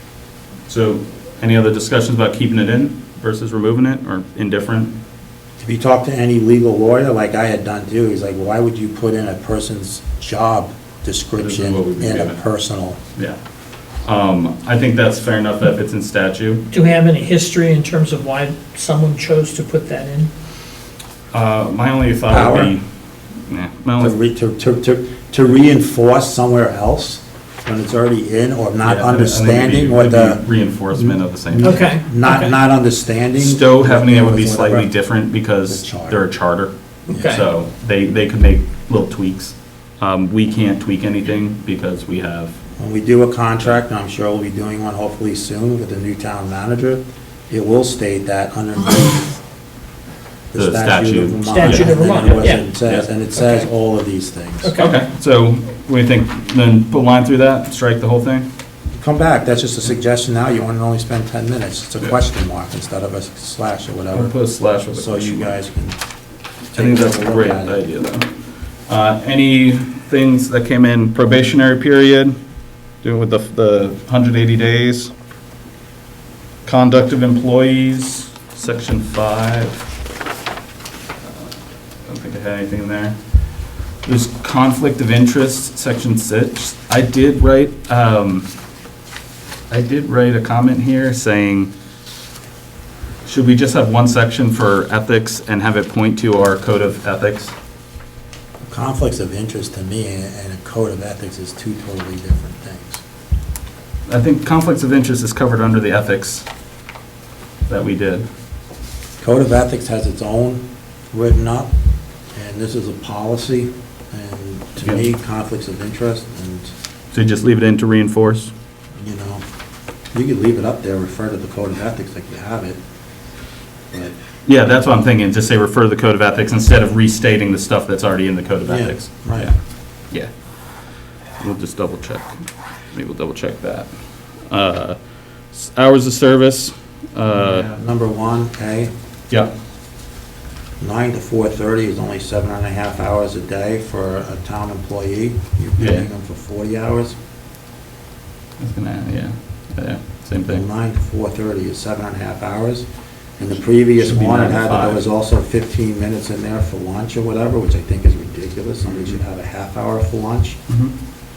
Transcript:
So, any other discussions about keeping it in versus removing it, or indifferent? If you talk to any legal lawyer, like I had done too, he's like, why would you put in a person's job description what we've been in a given. personal? Yeah. Um, I think that's fair enough that if it's in statute. Do we have any history in terms of why someone chose to put that in? Uh, my only thought would be. Yeah, my To only, re- To, to, to, to reinforce somewhere else when it's already in or not Yeah, I think- I think it'd be- understanding what it'd be the, Reinforcement of the same. Okay. not, okay. not understanding. Stowe having it would be Whatever. slightly different The because charter. they're a charter. Okay. So they, they could make little tweaks. Um, we can't tweak anything because we have, When we do a contract, and I'm sure we'll be doing one hopefully soon with the new town manager, it will state that underneath The the statute of statute. Vermont. Statute of and Vermont, it was- yeah. It says, and it says all of these things. Okay. okay, so what do you think? Then put a line through that, strike the whole thing? Come back, that's just a suggestion now, you want to only spend 10 minutes, it's a Yeah. question mark instead of a slash or Or whatever, put a slash with a so you question mark. guys can. I think that's a great idea though. Uh, any things that came in probationary period, doing with the, the hundred eighty days? Conduct of employees, section five. Uh, I don't think I had anything in there. There's conflict of interest, section six. I did write, um, I did write a comment here saying, should we just have one section for ethics and have it point to our code of ethics? Conflicts of interest to me and- and a code of ethics is two totally different things. I think conflicts of interest is covered under the ethics that we did. Code of Ethics has its own written up, and this is a policy, and to me, conflicts of interest, and, So you just leave it in to reinforce? you know, you could leave it up there, refer to the Code of Ethics like you have it, but Yeah, that's what I'm thinking, just say refer to the code of ethics instead of restating the stuff that's already in the code of Yeah, ethics. right. Yeah. Yeah. We'll just double check, maybe we'll double check that. Uh, s- Hours of service, uh, number one, A, yeah, nine to four-thirty is only seven and a half hours a day for a town employee. You're Yeah. paying them for forty hours. I was gonna, yeah, yeah, same Well, thing. nine to four-thirty is seven and a half hours. And the previous Should be one, it nine to had, five. there was also fifteen minutes in there for lunch or whatever, which I think is ridiculous. Somebody should have a half hour for lunch. Mhm.